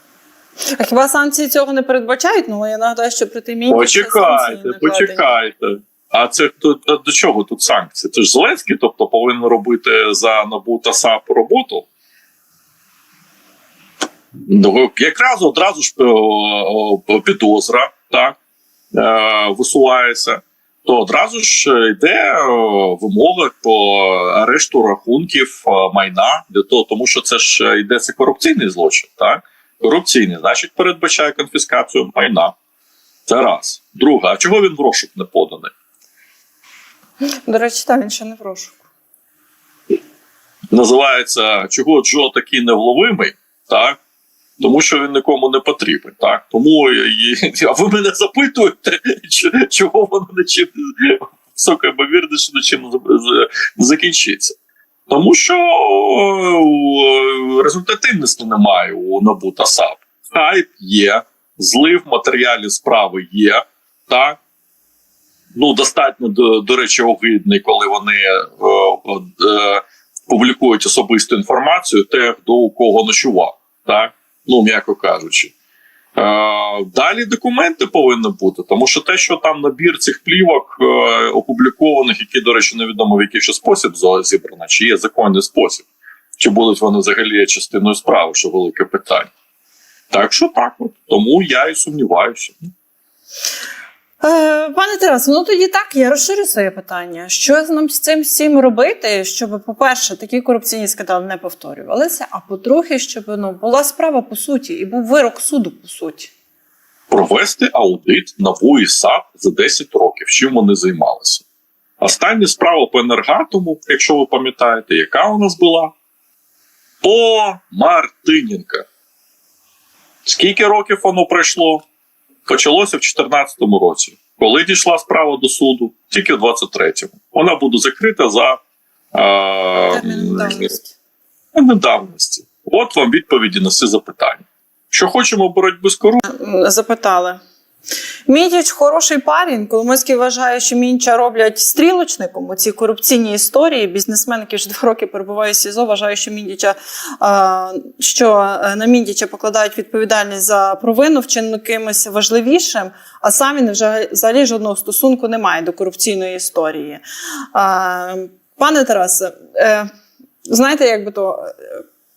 А хіба санкції цього не передбачають? Ну я нагадаю, що проти міні Почекайте, почекайте. А це а до чого тут санкції? Це ж Зеленський, тобто повинен робити за НАБУ та САП роботу. Ну, Якраз одразу ж е, о, підозра так, е, висувається, то одразу ж йде е, вимога по арешту рахунків е, майна для того, тому що це ж йдеться корупційний злочин. Так? Корупційний, значить, передбачає конфіскацію майна. Це раз. Друге, а чого він в розшук не поданий? До речі, так, він ще не в розшуку. Називається чого Джо такий невловимий, так? Тому що він нікому не потрібен. Так? Тому а ви мене запитуєте, чого воно не нічим висока ймовірність, що за- закінчиться. Тому що е, результативності немає у НАБУ та САП. Хайп є, злив матеріалів справи є, так? Ну, достатньо, до, до речі, огидний, коли вони е, е, публікують особисту інформацію, те, хто у кого ночував, так? Ну, м'яко кажучи. Е, далі документи повинні бути, тому що те, що там набір цих плівок е, опублікованих, які, до речі, невідомо в який ще спосіб зібрано, чи є законний спосіб, чи будуть вони взагалі частиною справи, що велике питання. Так що так, от. тому я і сумніваюся. Е, пане Тарасе, ну тоді так, я розширю своє питання. Що нам з цим всім робити, щоб, по-перше, такі корупційні скандали не повторювалися, а по-друге, щоб ну, була справа по суті і був вирок суду по суті. провести аудит і САП за 10 років, чим вони займалися. Остання справа по енергатому, якщо ви пам'ятаєте, яка у нас була? По Мартиненка. Скільки років воно пройшло? Почалося в 2014 році. Коли дійшла справа до суду? Тільки в 23-му. Вона буде закрита за е, недавності. От вам відповіді на всі запитання. Що хочемо боротьби з корупцією? Запитали. Мідіч хороший парень. Коломойський вважає, що Мінча роблять стрілочником у ці корупційні історії. Бізнесмен, який вже два роки перебуває в СІЗО, вважає, що Міндіча що е, на Міндіча покладають відповідальність за провину вчинену кимось важливішим, а сам він взагалі жодного стосунку не має до корупційної історії. Пане Тарасе, е, знаєте, як би то.